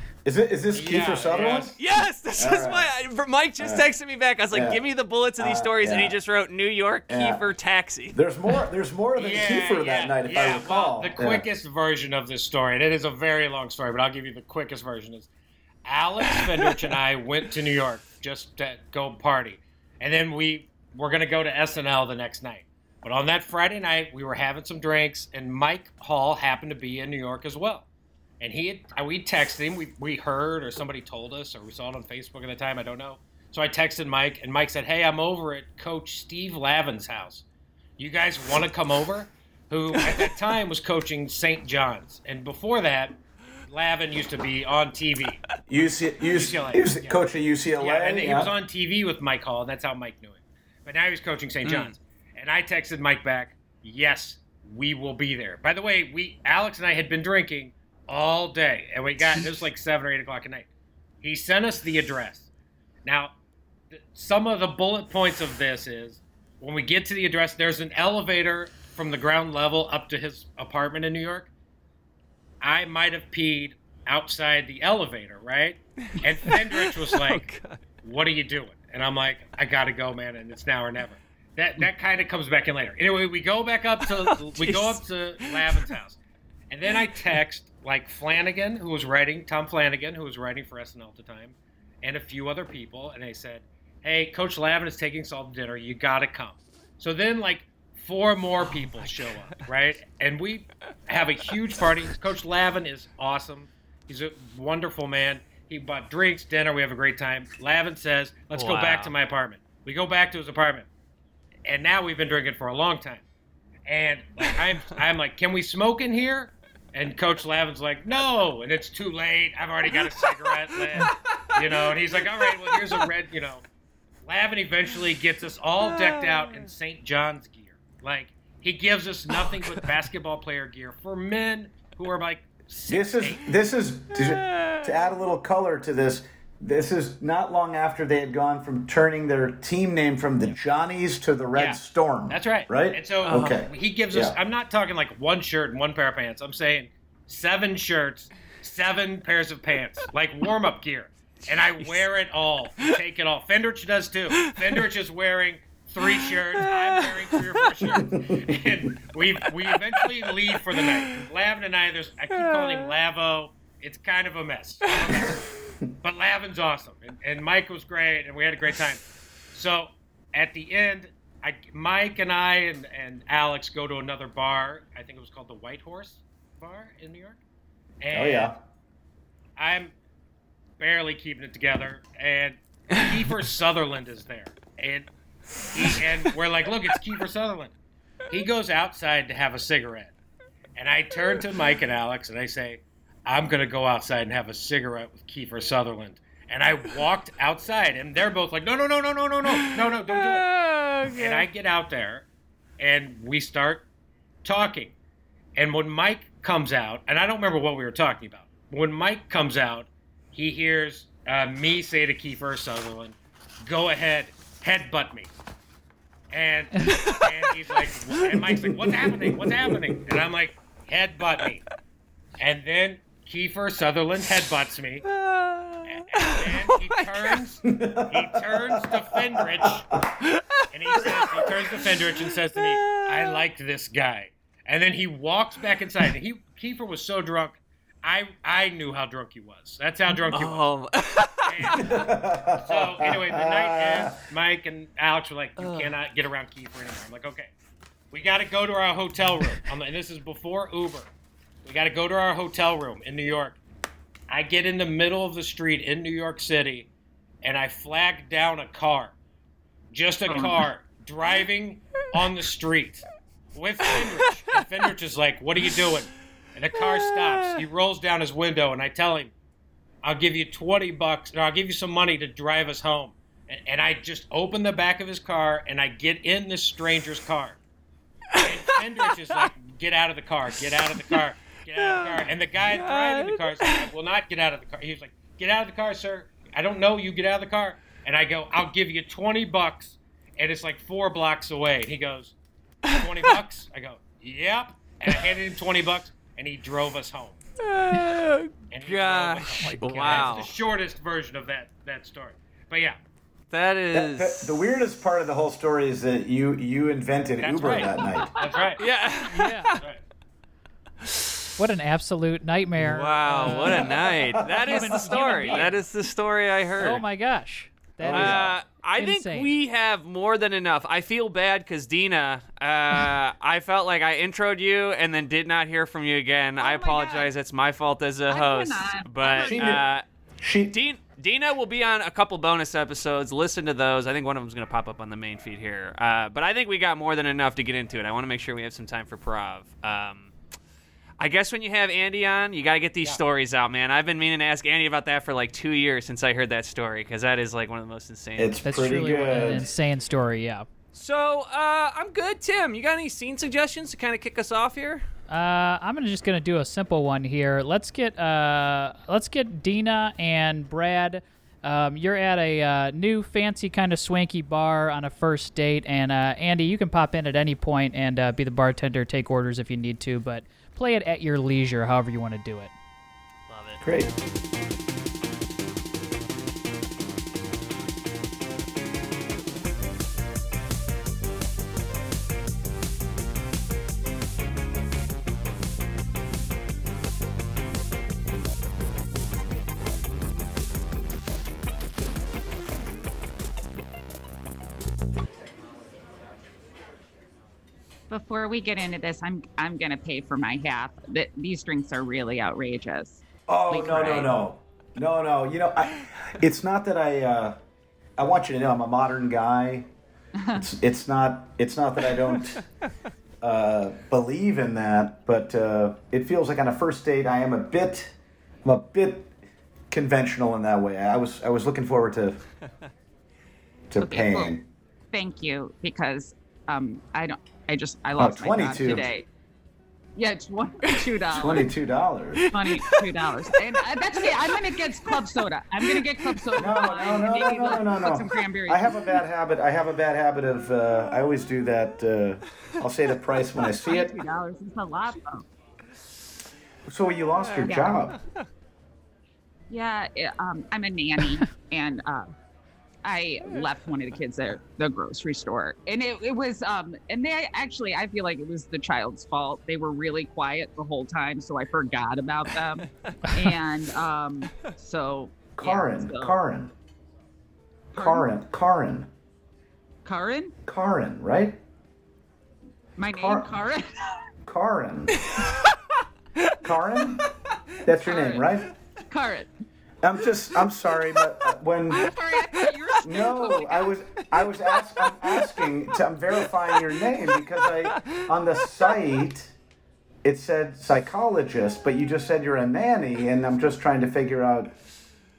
Is it is this yeah, Kiefer Sutherland? yes. Yes, this All is right. why I, for- Mike just texted me back. I was like, Yeah. "Give me the bullets of these Uh, stories," and he yeah. just wrote New York Yeah. Kiefer taxi. There's more. There's more than Kiefer that night, if I yeah. recall. Well, the Yeah. quickest version of this story, and it is a very long story, but I'll give you the quickest version. Is Alex Fenderich and I went to New York just to go party, and then we were going to go to SNL the next night. But on that Friday night, we were having some drinks, and Mike Hall happened to be in New York as well. And he had, uh, we texted him, we, we heard, or somebody told us, or we saw it on Facebook at the time, I don't know. So I texted Mike, and Mike said, Hey, I'm over at Coach Steve Lavin's house. You guys want to come over? Who at that time was coaching St. John's. And before that, Lavin used to be on TV. UC, UC, UCLA, he was the yeah. coach of UCLA. Yeah, and he yeah. was on TV with Mike Hall, and that's how Mike knew it. But now he's coaching St. John's. And I texted Mike back, yes, we will be there. By the way, we Alex and I had been drinking all day, and we got it was like seven or eight o'clock at night. He sent us the address. Now, th- some of the bullet points of this is when we get to the address, there's an elevator from the ground level up to his apartment in New York. I might have peed outside the elevator, right? And Fendrich was like, "What are you doing?" And I'm like, "I gotta go, man, and it's now or never." That that kind of comes back in later. Anyway, we go back up to we go up to Lavin's house, and then I text like Flanagan, who was writing Tom Flanagan, who was writing for SNL at the time, and a few other people, and I said, "Hey, Coach Lavin is taking us all to dinner. You gotta come." So then like four more people show up, right? And we have a huge party. Coach Lavin is awesome. He's a wonderful man. He bought drinks, dinner. We have a great time. Lavin says, "Let's go back Wow. to my apartment." We go back to his apartment, and now we've been drinking for a long time. And like, I'm, I'm like, "Can we smoke in here?" And Coach Lavin's like, "No," and it's too late. I've already got a cigarette lit, you know. And he's like, "All right, well, here's a red, you know." Lavin eventually gets us all decked out in St. John's gear. Like he gives us nothing but basketball player gear for men who are like six, This is this is to, to add a little color to this. This is not long after they had gone from turning their team name from the Johnnies to the Red Yeah. Storm. That's right. Right. And so um, uh, okay. he gives us. Yeah. I'm not talking like one shirt and one pair of pants. I'm saying seven shirts, seven pairs of pants, like warm up gear. And I wear it all. Take it all. Fenderich does too. Fenderich is wearing three shirts. I'm wearing three or four shirts. And we we eventually leave for the night. Lavin and I. There's I keep calling him Lavo. It's kind of a mess. But Lavin's awesome, and, and Mike was great, and we had a great time. So at the end, I, Mike and I and, and Alex go to another bar. I think it was called the White Horse Bar in New York. oh And yeah. I'm barely keeping it together, and Kiefer Sutherland is there, and he, and we're like, look, it's Kiefer Sutherland. He goes outside to have a cigarette, and I turn to Mike and Alex and I say, I'm gonna go outside and have a cigarette with Kiefer Sutherland. And I walked outside, and they're both like, no, no, no, no, no, no, no, no, no, don't do it. And I get out there and we start talking. And when Mike comes out, and I don't remember what we were talking about, when Mike comes out, he hears uh, me say to Kiefer Sutherland, go ahead, headbutt me. And, and he's like, and Mike's like, what's happening? What's happening? And I'm like, headbutt me. And then Kiefer Sutherland headbutts me. And he turns, he turns to Fendrich, and he says, he turns to Fendrich and says to me, "I like this guy." And then he walks back inside. And he Kiefer was so drunk, I I knew how drunk he was. That's how drunk he was. Um, So anyway, the night ends. Mike and Alex were like, "You cannot get around Kiefer anymore." I'm like, "Okay, we got to go to our hotel room." I'm like, and this is before Uber. We got to go to our hotel room in New York. I get in the middle of the street in New York City, and I flag down a car, just a car driving on the street with Fendrich. And Fendrich is like, "What are you doing?" And the car stops. He rolls down his window, and I tell him, I'll give you 20 bucks, or I'll give you some money to drive us home. And, and I just open the back of his car and I get in this stranger's car. And Fendrich is like, get out of the car, get out of the car, get out of the car. And the guy driving the car is like, I will not get out of the car. He was like, get out of the car, sir. I don't know you, get out of the car. And I go, I'll give you 20 bucks. And it's like four blocks away. And he goes, 20 bucks? I go, yep. And I handed him 20 bucks and he drove us home. oh, And he drove us home. gosh! wow, That's the shortest version of that that story. But yeah, that That- is that- the weirdest part of the whole story is that you you invented That's Uber right. that night. that's right. yeah. Yeah. That's right. What an absolute nightmare. Wow, what a night! That is Human- the story. human That is the story I heard. Oh my gosh. That is Uh, I think Insane. we have more than enough. I feel bad because Dina, uh, I felt like I introed you and then did not hear from you again. I Oh my God. apologize. It's my fault as a I'm host. not. But She knew- uh, She Dean, Dina will be on a couple bonus episodes. Listen to those. I think one of them's going to pop up on the main feed here. Uh, but I think we got more than enough to get into it. I want to make sure we have some time for prov. Um, I guess when you have Andy on, you got to get these stories out, man. I've been meaning to ask Andy about that for like two years since I heard that story because that is like one of the most insane. it's that's pretty truly an good. insane story, yeah. so uh, I'm good, Tim. You got any scene suggestions to kind of kick us off here? Uh, I'm gonna just gonna do a simple one here. Let's get uh, let's get Dina and Brad. Um, you're at a uh, new fancy kind of swanky bar on a first date, and uh, Andy, you can pop in at any point and uh, be the bartender, take orders if you need to, but play it at your leisure, however you want to do it. Great. Before we get into this, I'm I'm gonna pay for my half. Th- these drinks are really outrageous. Oh Like, no no right? no no no! You know, I, it's not that I. Uh, I want you to know I'm a modern guy. It's, it's not it's not that I don't uh, believe in that, but uh, it feels like on a first date I am a bit I'm a bit conventional in that way. I was I was looking forward to to Okay, well, paying. Thank you, because um I don't I just I lost my job 22. today. Yeah, twenty-two dollars. Twenty two dollars. Twenty-two dollars, and uh, that's okay. I'm gonna get club soda. I'm gonna get club soda. No, no, and no, no, maybe no, we'll no, no, put no. Some cranberry. I have a bad habit. I have a bad habit of. Uh, I always do that. Uh, I'll say the price when I see it. Twenty-two dollars is a lot. Though. So you lost your Yeah. job. Yeah, it- um, I'm a nanny, and uh, I left one of the kids at the grocery store, and it, it was, um, and they actually, I feel like it was the child's fault. They were really quiet the whole time, so I forgot about them, and um, so yeah, Karin, so- Karin, Pardon? Karin, Karin, Karin, Karin, right? my Kar- name, Karin. Karin. Karin? That's your name, Karin. right? Karin. I'm just, I'm sorry, but uh, when. Sorry, I thought you were. No, I was, I was ask, I'm asking, to, I'm verifying your name because I, on the site, it said psychologist, but you just said you're a nanny, and I'm just trying to figure out.